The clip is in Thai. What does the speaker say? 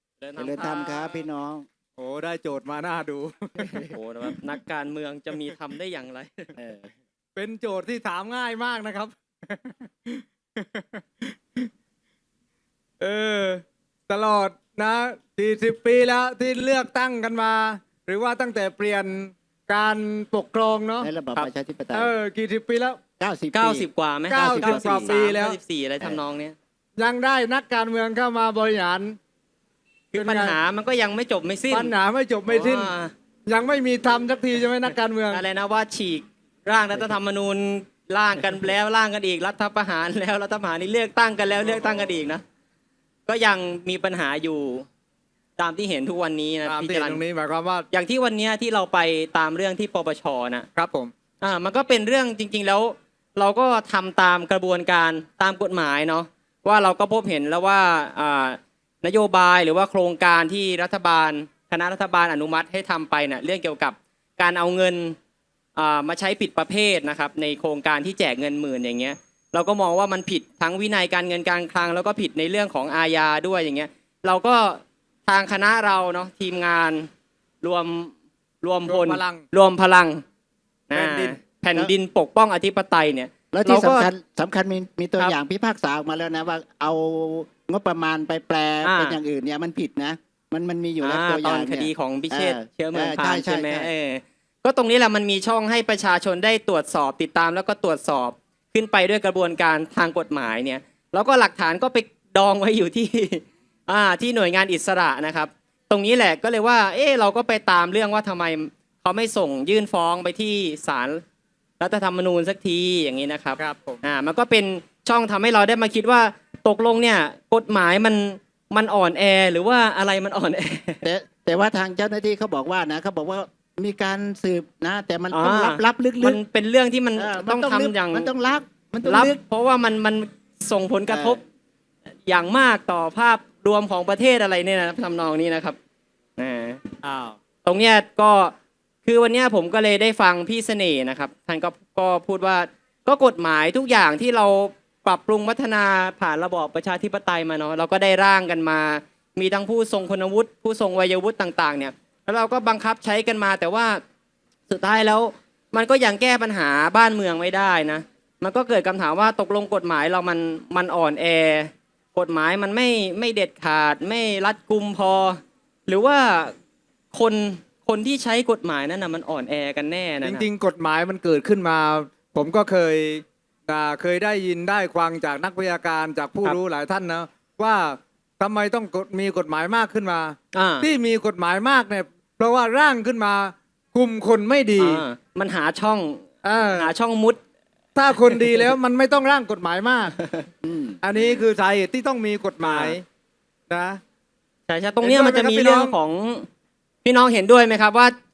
เดินเจริญธรรมครับพี่น้อง โอ้ได้โจทย์มาหน้าดู โอ้โหแบบนักการเมืองจะมีทำได้อย่างไร เออเป็นโจทย์ที่ถามง่ายมากนะครับ เออ ตลอดนะ40ปีแล้วที่เลือกตั้งกันมา หรือว่าตั้งแต่เปลี่ยนการปกครองเนาะในระบอบครับประชาธิปไตยเออกี่สิบปีแล้ว 90 90กว่าไหมเก้าสิบกว่าปีแล้ว 94อะไรทำนองเนี้ย ยังได้นักการเมืองเข้ามาบริหารคือปัญหามันก็ยังไม่จบไม่สิ้นปัญหาไม่จบไม่สิ้นว่ายังไม่มีทำสักทีใช่ไหมนักการเมืองอะไรนะว่าฉีกร่างรัฐธรรมนูญร่างกันแล้วร่างกันอีกรัฐประหารแล้วรัฐประหารนี่เลือกตั้งกันแล้วเลือกตั้งกันอีกนะก็ยังมีปัญหาอยู่ตามที่เห็นทุกวันนี้นะตามพี่ที่จเห็นรัตนรงนี้หมายความว่าอย่างที่วันเนี้ยที่เราไปตามเรื่องที่ปปชนะครับผมอ่ามันก็เป็นเรื่องจริง ๆ แล้ว เราก็ทำตามกระบวนการตามกฎหมายเนาะ ว่าเราก็พบเห็นแล้วว่าอ่านโยบายหรือว่าโครงการที่รัฐบาล คณะรัฐบาลอนุมัติให้ทำไปเนี่ยเรื่องเกี่ยวกับการเอาเงินอ่ามาใช้ผิดประเภทนะครับ ในโครงการที่แจกเงินหมื่นอย่างเงี้ยเราก็มองว่ามันผิดทั้งวินัยการเงินการคลัง แล้วก็ผิดในเรื่องของอาญาด้วยอย่างเงี้ยเราก็ทางคณะเราเนาะทีมงานรวมรวมพลรวมพลังรวมพลังแผ่นดินอ่าแผ่นดินปกป้องอธิปไตยเนี่ย แล้วที่เราก็สำคัญสำคัญมีมีตัวครับอย่างพิพากษาออกมาแล้วนะว่าเอางบประมาณไปแปลอ่าเป็นอย่างอื่นเนี่ยมันผิดนะ มันมันมีอยู่แล้วอ่าตัวอตอย่างนคเนี่ยดีของพิเชษฐ์เออเชื้อเมืองเออพานใช่ใช่ไหมใช่เออก็ตรงนี้แหละมันมีช่องให้ประชาชนได้ตรวจสอบติดตามแล้วก็ตรวจสอบขึ้นไปด้วยกระบวนการทางกฎหมายเนี่ย แล้วก็หลักฐานก็ไปดองไว้อยู่ที่อ่าที่หน่วยงานอิสระนะครับ ตรงนี้แหละก็เลยว่า เออเราก็ไปตามเรื่องว่าทำไมเขาไม่ส่งยื่นฟ้องไปที่ศาล รัฐธรรมนูญสักทีอย่างนี้นะครับครับผมอ่ามันก็เป็นช่องทำให้เราได้มาคิดว่าตกลงเนี่ยกฎหมายมันมันอ่อนแอหรือว่าอะไรมันอ่อนแอแต่แต่ว่าทางเจ้าหน้าที่เขาบอกว่านะเขาบอกว่ามีการสืบนะ แต่มันต้องอ่าลับลับลึกลึมักนเป็นเรื่องที่มันเออต้องมันทำลึกอย่างมันต้องลับมันต้องลับลึกเพราะว่ามันมันส่งผลกระทบอย่างมากต่อภาพรวมของประเทศอะไรเนี่ยนะทำนองนี้นะครับอ่าอ้าวตรงเนี้ยก็ คือวันนี้ผมก็เลยได้ฟังพี่เสน่ห์นะครับ ท่านก็ก็พูดว่าก็กฎหมายทุกอย่างที่เราปรับปรุงพัฒนาผ่านระบอบประชาธิปไตยมาเนาะเราก็ได้ร่างกันมา มีทั้งผู้ทรงคุณวุฒิผู้ทรงวัยวุฒิต่าง ๆ เนี่ย แล้วเราก็บังคับใช้กันมา แต่ว่าสุดท้ายแล้วมันก็ยังแก้ปัญหาบ้านเมืองไม่ได้นะ มันก็เกิดคำถามว่าตกลงกฎหมายเรามันมันอ่อนแอกฎหมายมันไม่ไม่เด็ดขาดไม่รัดกุมพอ หรือว่าคน คนที่ใช้กฎหมายนั้นนะมันอ่อนแอกันแน่นะจริงๆ กฎหมายมันเกิดขึ้นมา ผมก็เคยอ่าเคยได้ยินได้ฟังจากนักวิชาการจากผู้รู้หลายท่านนะว่าทำไมต้องกฎมีกฎหมายมากขึ้นมา อ่าที่มีกฎหมายมากเนี่ยเพราะว่าร่างขึ้นมากลุ่มคนไม่ดีอ่ามันหาช่องเออหาช่องมุด ถ้าคนดีแล้วมันไม่ต้องร่างกฎหมายมากอืมอันนี้คือสาเหตุที่ต้องมีกฎหมายนะ ใช่ใช่ตรงเนี้ยเห็นด้วยมันจะไหมครับมีพี่น้เรื่อองงของ พี่น้องเห็นด้วยไหมครับว่า